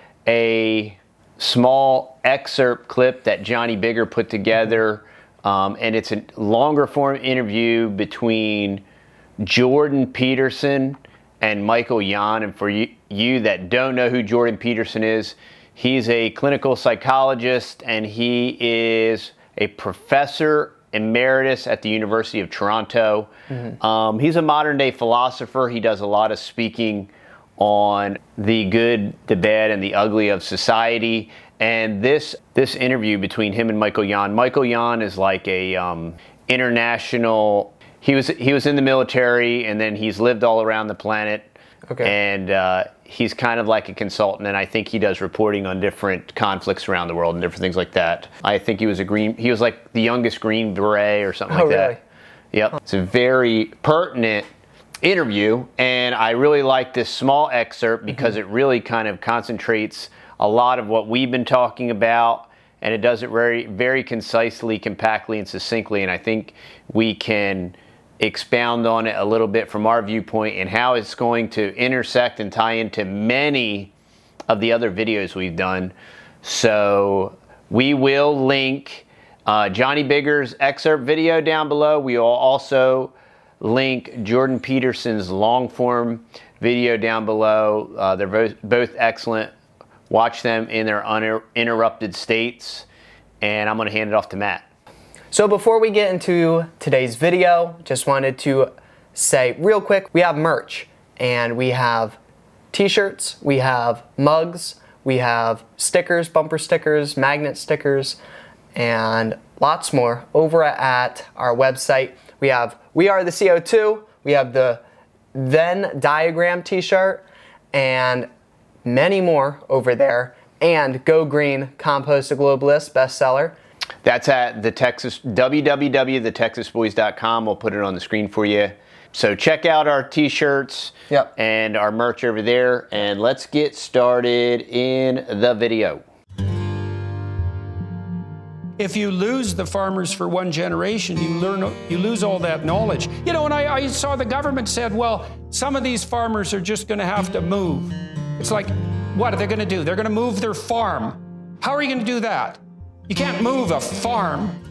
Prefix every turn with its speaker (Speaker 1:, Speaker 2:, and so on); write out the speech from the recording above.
Speaker 1: a small excerpt clip that Johnny Bigger put together, um, and it's a longer form interview between Jordan Peterson and Michael Yon. And for you, you that don't know who Jordan Peterson is, he's a clinical psychologist and he is a professor emeritus at the University of Toronto. Mm-hmm. Um, he's a modern day philosopher. He does a lot of speaking on the good, the bad, and the ugly of society. And this this interview between him and Michael Yon. Michael Yon is like a um, international. He was he was in the military, and then he's lived all around the planet. Okay. And uh, he's kind of like a consultant, and I think he does reporting on different conflicts around the world and different things like that. I think he was a green. He was like the youngest Green Beret or something oh, like really? that. Yep. It's a very pertinent interview, and I really like this small excerpt because mm-hmm. it really kind of concentrates a lot of what we've been talking about, and it does it very, very concisely, compactly, and succinctly. And I think we can expound on it a little bit from our viewpoint and how it's going to intersect and tie into many of the other videos we've done. So we will link uh, Johnny Bigger's excerpt video down below. We will also link Jordan Peterson's long form video down below. Uh, they're both, both excellent. Watch them in their uninterrupted states. And I'm going to hand it off to Matt.
Speaker 2: So before we get into today's video, just wanted to say real quick, we have merch and we have t-shirts, we have mugs, we have stickers, bumper stickers, magnet stickers, and lots more over at our website. We have We Are the CO2, we have the Venn diagram t-shirt, and many more over there, and Go Green Compost a Globalist bestseller.
Speaker 1: That's at the Texas www.thetexasboys.com. We'll put it on the screen for you. So check out our t-shirts yep. and our merch over there and let's get started in the video.
Speaker 3: If you lose the farmers for one generation, you learn you lose all that knowledge. You know, and I, I saw the government said, well, some of these farmers are just going to have to move. It's like, what are they going to do? They're going to move their farm. How are you going to do that? You can't move a farm.